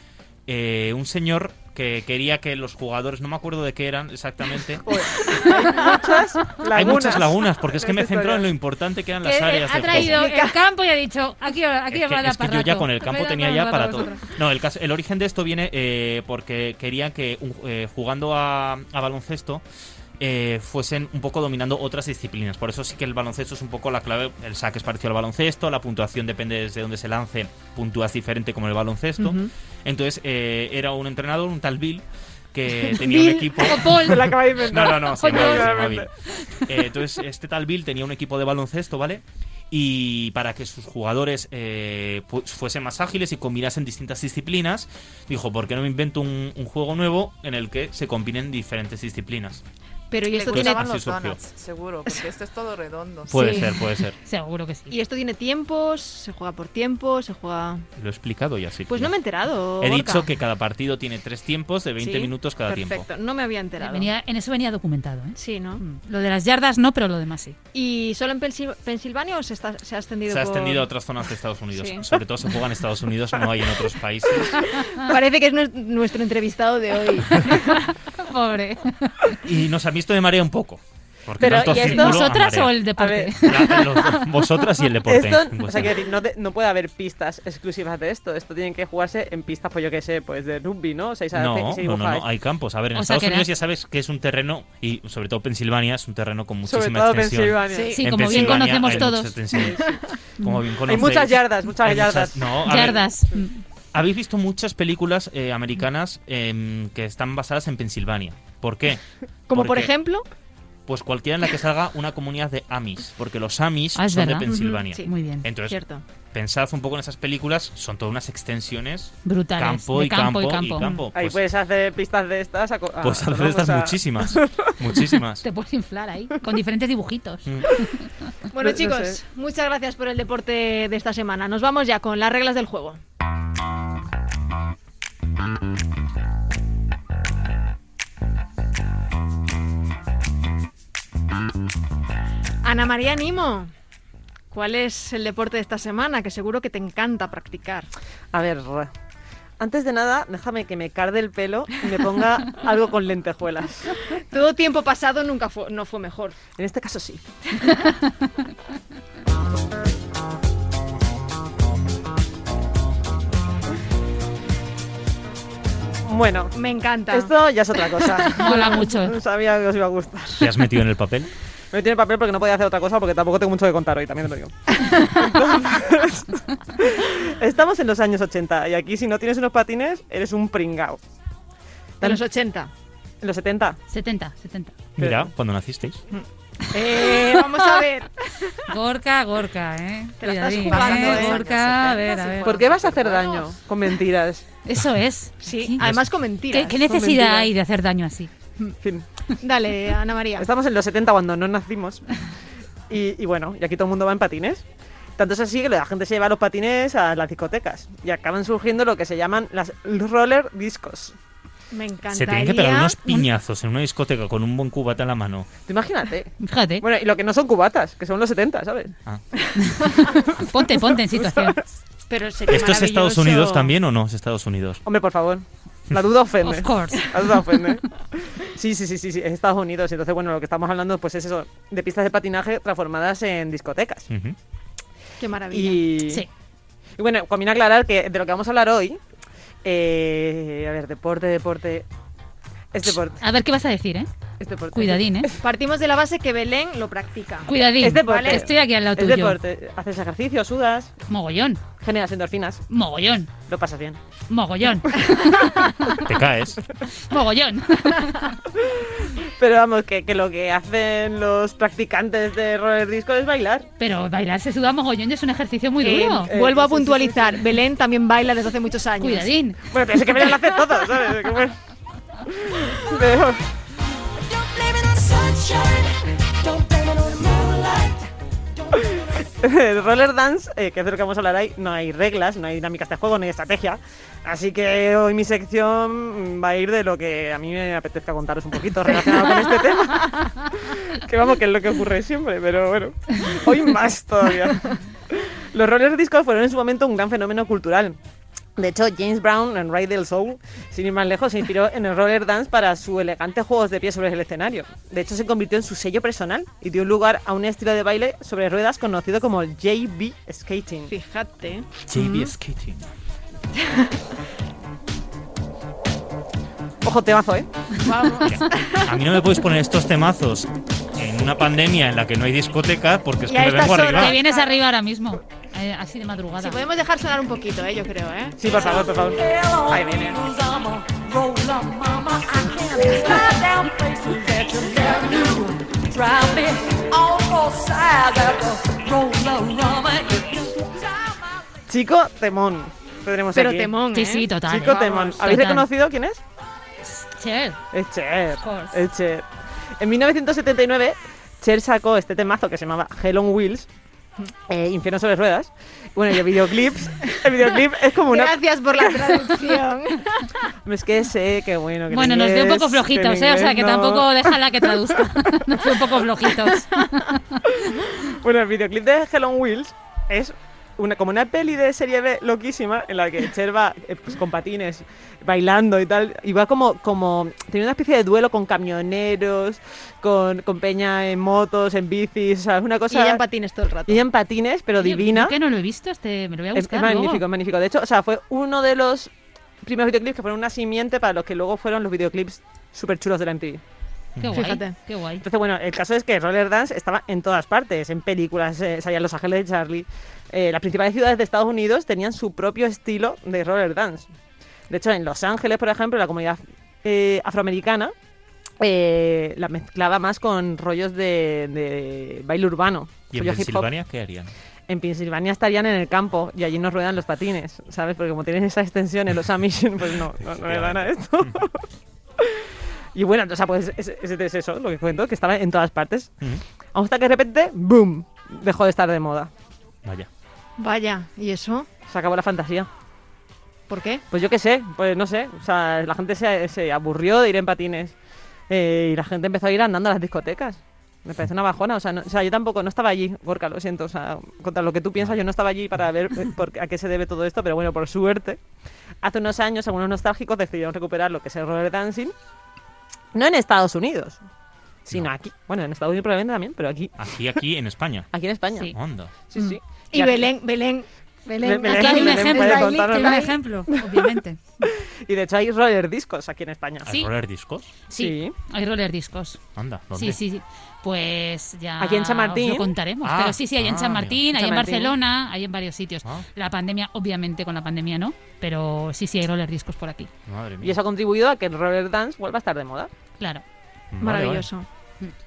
eh, un señor que quería que los jugadores, no me acuerdo de qué eran exactamente. muchas Hay muchas lagunas, porque es en que me he esta centrado en lo historia. importante que eran Que, las eh, áreas ha del traído juego. el campo y ha dicho aquí aquí Es va a que, dar es que para yo ya rato. con el campo Voy a tenía dar ya para todo. vosotros. No, el, caso- el origen de esto viene eh, porque querían que un- eh, jugando a, a baloncesto eh, fuesen un poco dominando otras disciplinas. Por eso sí que el baloncesto es un poco la clave. El saque es parecido al baloncesto, la puntuación depende desde donde se lance, puntúas diferente como el baloncesto. Ujú. Entonces eh, era un entrenador, un tal Bill, que tenía un Bill equipo... O Paul, Se la acaba de inventar. No, no, no, se llamaba Bill, se llamaba Claramente. Bill. Eh, entonces, este tal Bill tenía un equipo de baloncesto, ¿vale? Y para que sus jugadores eh, pu- fuesen más ágiles y combinasen distintas disciplinas, dijo, ¿por qué no me invento un, un juego nuevo en el que se combinen diferentes disciplinas? Pero y Le esto Pues- tiene Pues gustaban así los surgió. donuts, seguro, porque esto es todo redondo. Puede Sí. ser, puede ser. seguro que sí. y esto tiene tiempos, se juega por tiempos, se juega. Lo he explicado ya, sí. Pues no me he enterado. He Gorka. dicho que cada partido tiene tres tiempos de 20 Sí, minutos cada tiempo. Perfecto, no me había enterado. Venía- en eso venía documentado, ¿eh? Sí, ¿no? este Mm. Lo de las yardas no, pero lo demás sí. ¿Y solo en Pensil- Pensilvania o se, está- se ha extendido? Se ha por- extendido a otras zonas de Estados Unidos. Sí. Sobre todo se juega en Estados Unidos, no hay en otros países. Parece que es nues- nuestro entrevistado de hoy. Pobre. Y nos han visto de marea un poco. Porque Pero, tanto ¿y esto? círculo, a ¿Nosotras marea. o el A deporte? ver. La- los- vosotras y el deporte. Pues en Esto, o sea, cuestión. quiero decir, no, te- no puede haber pistas exclusivas de esto. Esto tienen que jugarse en pistas, pues yo qué sé, pues de rugby, ¿no? O sea, y se hace- no, y se no, no, dibuja no, hay campos. A ver, en O sea, Estados que era- Unidos ya sabes que es un terreno, y sobre todo Pensilvania, es un terreno con muchísima sobre todo extensión. Pensilvania. Sí. Sí, En como bien Pensilvania conocemos hay todos. mucha extensión. Como bien Hay conocéis, muchas yardas, muchas pues hay muchas- yardas. no, a ver, Yardas. habéis visto muchas películas eh, americanas em, que están basadas en Pensilvania. ¿Por qué? Como por Porque- ejemplo. Pues cualquiera en la que salga una comunidad de Amis, porque los Amis Ah, es son verdad. de Ujú, Pensilvania. sí. Muy bien. Entonces, Cierto. pensad un poco en esas películas, son todas unas extensiones Brutales. campo, de y campo y campo. Ahí Pues- puedes hacer pistas de estas. A, co- Ah, a- Pues a ¿no? veces O estás sea, muchísimas. Muchísimas. Te puedes inflar ahí, con diferentes dibujitos. Mm. Bueno, No- no chicos, sé. muchas gracias por el deporte de esta semana. Nos vamos ya con las reglas del juego. Ana María Nimo, ¿cuál es el deporte de esta semana que seguro que te encanta practicar? A ver, Antes de nada, déjame que me carde el pelo y me ponga algo con lentejuelas. Todo tiempo pasado nunca fue, no fue mejor. En este caso sí. Bueno, Me encanta. esto ya es otra cosa. Mola mucho. No sabía que os iba a gustar. ¿Te has metido en el papel? Me tiene papel porque no podía hacer otra cosa porque tampoco tengo mucho que contar hoy, también te lo digo. Entonces, estamos en los años 80 y aquí si no tienes unos patines eres un pringao. De los 80. En los 70. 70, 70. Mira, cuando nacisteis. Eh, vamos a ver. Gorka, Gorka, ¿eh? Te la estás Cuidadín, jugando, ¿eh? Gorka, a ver, a ver. ¿Por qué vas a hacer daño con mentiras? Eso es. Sí, además con mentiras. ¿Qué, qué son necesidad mentiras. hay de hacer daño así? En fin, Dale, Ana María. estamos en los 70 cuando no nacimos. Y, y bueno, y aquí todo el mundo va en patines. Tanto es así que la gente se lleva los patines a las discotecas y acaban surgiendo lo que se llaman las roller discos. Me encantaría. Se tienen que pegar unos piñazos en una discoteca con un buen cubata en la mano. Tú Imagínate. Fíjate, Bueno, y lo que no son cubatas, que son los 70, ¿sabes? Ah. ponte, ponte en situación. Pero sería ¿Esto es Estados maravilloso. Unidos también o no? Es Estados Unidos. Hombre, por favor. La duda ofende. Of course. La duda ofende. Sí, sí, sí, sí, sí, es Estados Unidos. Entonces, bueno, lo que estamos hablando pues es eso, de pistas de patinaje transformadas en discotecas. Ujú. Qué maravilla. Y, Sí. y bueno, conviene aclarar que de lo que vamos a hablar hoy, eh, a ver, deporte, deporte, es deporte, A ver qué vas a decir, ¿eh? Pues es deporte. Cuidadín, ¿eh? Partimos de la base que Belén lo practica. Cuidadín. Es deporte. que Estoy aquí al lado Es tuyo. deporte, haces ejercicio, sudas, Mogollón, generas endorfinas, mogollón, lo pasas bien. mogollón, Te caes. mogollón. Pero vamos, que, que lo que hacen los practicantes de roller disco es bailar. Pero bailar se suda mogollón y es un ejercicio muy Eh, duro. eh, vuelvo a sí, sí, puntualizar. Belén también baila desde hace muchos años. Cuidadín. Bueno, pero es que me lo hace todo, ¿sabes? Que bueno. Pero- El roller dance, eh, que es de lo que vamos a hablar ahí, no hay reglas, no hay dinámicas de juego, no hay estrategia. Así que hoy mi sección mm, va a ir de lo que a mí me apetezca contaros un poquito relacionado con este tema. Que vamos, que es lo que ocurre siempre, pero bueno, hoy más todavía. Los roller discos fueron en su momento un gran fenómeno cultural. De hecho, James Brown en Ray del Soul, sin ir más lejos, se inspiró en el roller dance para su elegante juegos de pie sobre el escenario. De hecho, se convirtió en su sello personal y dio lugar a un estilo de baile sobre ruedas conocido como el JB skating. Fíjate. JB Skating. Ojo, temazo, ¿eh? Vamos. Mira, a mí no me podéis poner estos temazos en una pandemia en la que no hay discoteca porque es Y que a me estas vengo horas. Te Ah. arriba. vienes arriba ahora mismo. eh, así de madrugada. Si podemos dejar sonar un poquito, eh, yo creo, ¿eh? Sí, por favor, por favor. Ahí viene. Chico Temón. Tendremos Pero aquí. temón, Sí, ¿eh? sí, total. Chico Temón. Vamos, ¿Habéis total. reconocido quién es? Cher. Es Cher. course. Es Cher. En 1979, Cher sacó este temazo que se llamaba Hell on Wheels. Mm. eh, Infierno sobre ruedas. Bueno, y el videoclip, el videoclip es como una... Gracias por la traducción. Es que sé, qué bueno. Que Bueno, nos ve un poco flojitos, flojitos, ¿eh? O sea, que tampoco déjala que traduzca. Nos ve un poco flojitos. Bueno, el videoclip de Hell on Wheels es una, como una peli de serie B loquísima en la que Cher va eh, pues, con patines, bailando y tal, y va como, como tiene una especie de duelo con camioneros, con, con peña en motos, en bicis, o sea, es una Y cosa... ella en patines todo el rato. y ella en patines, pero Oye, divina. yo que no lo he visto, este, me lo voy a Es, es buscar. luego. magnífico, es magnífico. De hecho, o sea, fue uno de los primeros videoclips que fueron una simiente para los que luego fueron los videoclips súper chulos de la MTV. Qué guay. Fíjate. Qué guay. Entonces, bueno, el caso es que Roller Dance estaba en todas partes, en películas, eh, salía en Los Ángeles de Charlie. Eh, las principales ciudades de Estados Unidos tenían su propio estilo de Roller Dance. De hecho, en Los Ángeles, por ejemplo, la comunidad eh, afroamericana eh, la mezclaba más con rollos de, de baile urbano. ¿Y en rollo Pues hip hop. Pensilvania qué harían? En Pensilvania estarían en el campo y allí nos ruedan los patines, ¿sabes? Porque como tienen esa extensión en los Amish, pues no, no, no le dan a esto. y bueno, o sea, pues es, es- es eso lo que cuento, que estaba en todas partes. Ujú. Hasta que de repente, ¡boom! Dejó de estar de moda. Vaya. Vaya, ¿y eso? Se acabó la fantasía. ¿Por qué? Pues yo qué sé, pues no sé. O sea, la gente se, se aburrió de ir en patines. Eh, y la gente empezó a ir andando a las discotecas. Me parece una bajona. O sea, no- o sea, yo tampoco, no estaba allí, Gorka, lo siento. O sea, contra lo que tú piensas, yo no estaba allí para ver eh, por- a qué se debe todo esto, pero bueno, por suerte. Hace unos años, algunos nostálgicos decidieron recuperar lo que es el roller dancing, no en Estados Unidos, sino aquí. Bueno, en Estados Unidos probablemente también, pero aquí. Aquí, aquí en España. Aquí en España. Sí. Onda. Sí, sí. Mm. Y aquí- Belén, Belén, Belén. Belén, Aquí hay un Belén ejemplo, puede Daily, contarnos. que hay un ejemplo, obviamente. Y de hecho hay roller discos aquí en España. ¿Al Sí. roller discos? Sí. Sí, hay roller discos. Anda, ¿dónde? Sí, sí, sí. Pues ya Aquí en San Martín. os lo contaremos. Ah, pero sí, sí, hay en ah, San amigo. Martín, San hay en Martín. Barcelona, hay en varios sitios. Ah. La pandemia, obviamente, con la pandemia no, pero sí, sí, hay roller discos por aquí. Madre mía. Y eso ha contribuido a que el roller dance vuelva a estar de moda. Claro. Vale, Maravilloso.